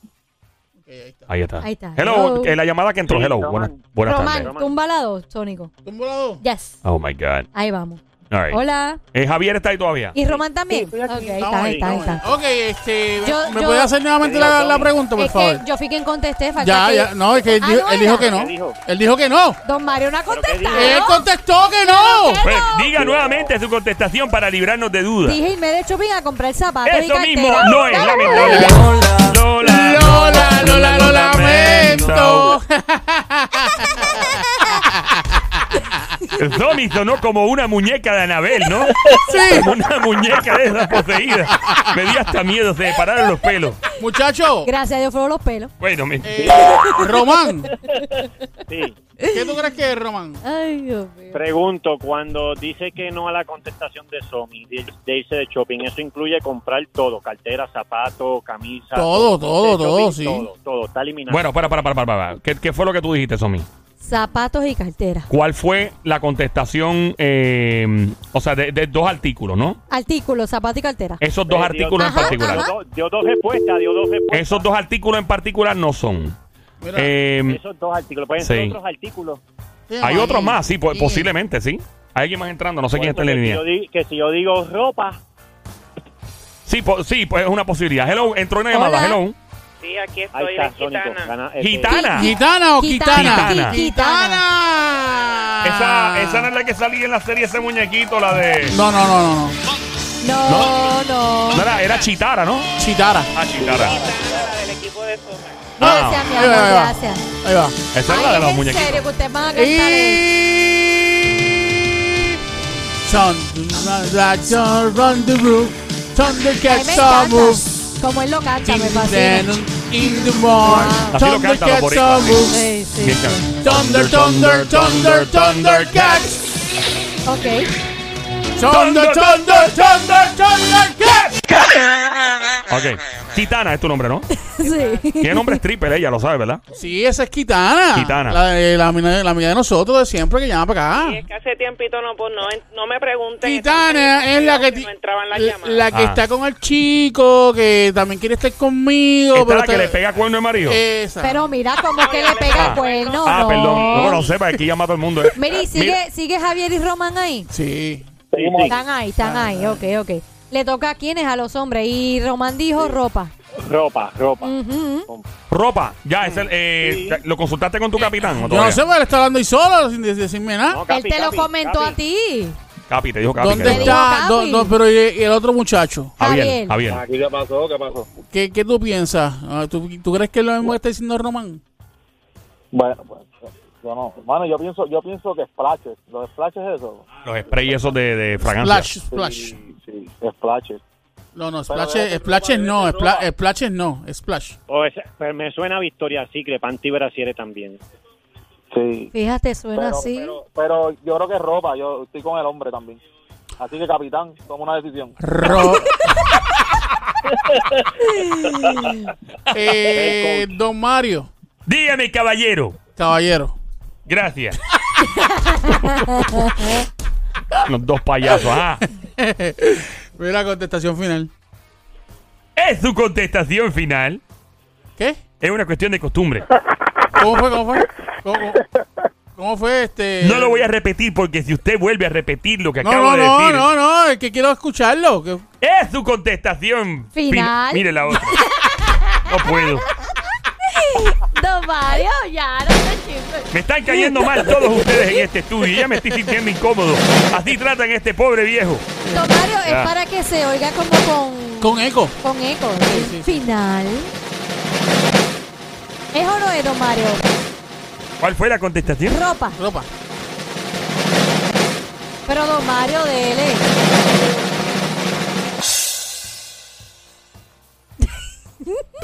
Ahí está. Ahí está. Hello, Hello. eh, la llamada que entró, Sí, hello. Román. Buenas, buenas Román, tardes. tumba la dos, Sónico. ¿Tumbo la dos? Yes, Oh my God. ahí vamos. All right. Hola. Eh, Javier está ahí todavía. ¿Y Román también? estoy aquí. Ok, ahí Estamos está, ahí está, ahí estamos está. Ok, este. Yo- ¿Me yo- puede hacer nuevamente la, la pregunta, por es favor? que yo fui quien contesté, falta ya, que- ya. No, es que él, Ah, dijo- no él dijo era. que no. ¿Qué dijo? Él dijo que no. Don Mario no ha contestado. Eh, Él contestó que no. Pero- Pues, diga nuevamente su contestación para librarnos de dudas. Dije y me de shopping a comprar zapatos y Eso cartera. mismo no es lamentable. Lola, Lola, Lola, lo lamento. Tommy sonó como una muñeca de Anabel, ¿no? Sí. Como una muñeca de esas poseídas. Me dio hasta miedo, se me pararon los pelos. Muchacho, Gracias a Dios fueron los pelos. Bueno, me- eh, Román. Sí. ¿Qué tú crees que es, Román? Ay, Dios mío. Pregunto, cuando dice que no a la contestación de Somi, de de irse de shopping, eso incluye comprar todo, cartera, zapato, camisa. Todo, todo, de todo, shopping, sí. Todo, todo, está eliminado. bueno, para, para, para, para, para. ¿Qué, qué fue lo que tú dijiste, Somi? Zapatos y cartera. ¿Cuál fue la contestación, eh, o sea, de, de dos artículos, ¿no? Artículos, zapatos y cartera. Esos dos Eh, artículos Ajá, en particular. Dio, dos- dio dos respuestas, dio dos respuestas. Esos dos artículos en particular no son. Mira, Eh, Esos dos artículos, pueden ser Sí. otros artículos. tema hay ahí. otros más, sí, po- Sí. posiblemente, sí. Hay alguien más entrando, no sé quién está en la que, si línea. yo di- que si yo digo ropa, Sí, po- sí, pues es una posibilidad. Hello, entró una llamada. Hola. Hello. Sí, aquí ahí estoy, está, de Sónico. gitana. gana- este, Gitana. ¿Gitana o quitana? Gitana. ¡Gitana! Esa, esa no es la que salía en la serie ese muñequito, la de. No, no, no, no. no. No, no. No, era, era Chitara, ¿no? Chitara. Ah, Chitara. Gitana del equipo de de eso. No, Ah, gracias, mi ahí amor, va, ahí va. gracias. Ahí va. Esa es Ay, la de los en muñequitos. serio, que ustedes van a cantar eso. Y... Something like that, all around the roof. A mí me Thundercats encanta. are move. Como él lo canta, me Then fascina. in the morning. Así lo cantan Ah, los Thundercats are boricuas, sí. move. Sí, sí. Bien, cabrón. Thunder, thunder, thunder, Thundercats. Ok. Thunder, thunder, thunder, Thundercats. Ok. Titana es tu nombre, ¿no? Sí. Tiene nombre stripper, ella lo sabe, ¿verdad? Sí, esa es Kitana. Kitana. La, de- la, mina- la amiga de nosotros de siempre que llama para acá. Y es que hace tiempito no, pues, no, en- no me pregunten. Titania es la que, ti- No entraban las la- llamadas. la que Ah. está con el chico, que también quiere estar conmigo. Esta es la está- que le pega cuerno de marido. Esa. Pero mira cómo que le pega Ah. el cuerno. ah, no. perdón. No, no sepa, aquí llama a todo el mundo. eh. Miri, Mira, ¿sigue, ¿sigue Javier y Román ahí? sí. Sí, sí. Están ahí, están ahí. Ok, ok. Le toca a quiénes, a los hombres. Y Román dijo ropa. Ropa, ropa. Ujú. ropa. Ya, es el, eh, Sí. ¿lo consultaste con tu capitán? o Yo no todavía? sé, pero él está hablando ahí solo sin de- decirme nada. No, Él Capi, te lo Capi, comentó Capi. a ti. Capi, te dijo Capi. ¿Dónde que te- digo, está? Gaby. Do- no, pero y, y el otro muchacho? Javier, Javier. Javier. Aquí ya pasó, ¿qué pasó? ¿Qué, qué tú piensas? Ah, ¿Tú, tú crees que es lo mismo que está diciendo Román? Bueno, pues, yo no. Mano, yo pienso, yo pienso que splashes. Los splashes eso. Los sprays esos de, de fragancia. Splash, splash. Sí, sí, splashes. No, no, Pero splash, es- splash es no, es spla- ropa. splash es no, splash. O ese- pero Oh, me suena a Victoria Secret, Panty Brasiere también. Sí. Fíjate, suena Pero, así. pero, pero yo creo que es ropa. Yo estoy con el hombre también. Así que, capitán, toma una decisión. Ro- Eh, don Mario, Dígame, caballero. caballero. Gracias. Los dos payasos. Ah, Mira la contestación final. es su contestación final. ¿Qué? Es una cuestión de costumbre. ¿Cómo fue? ¿Cómo fue? ¿Cómo, cómo fue este? No lo voy a repetir porque si usted vuelve a repetir lo que No, acabo no, de no, decir, no, no, es que quiero escucharlo. que- es su contestación fin- Final. Mire la otra. No puedo. Don Mario, ya, no te chistes. Me están cayendo mal todos ustedes en este estudio. Ya me estoy sintiendo incómodo. Así tratan a este pobre viejo. Don Mario, Ya. es para que se oiga como con, con, Con eco. eco. sí, sí. Final. ¿Es o no es, Don Mario? ¿Cuál fue la contestación? Ropa. Ropa. Pero Don Mario, dele.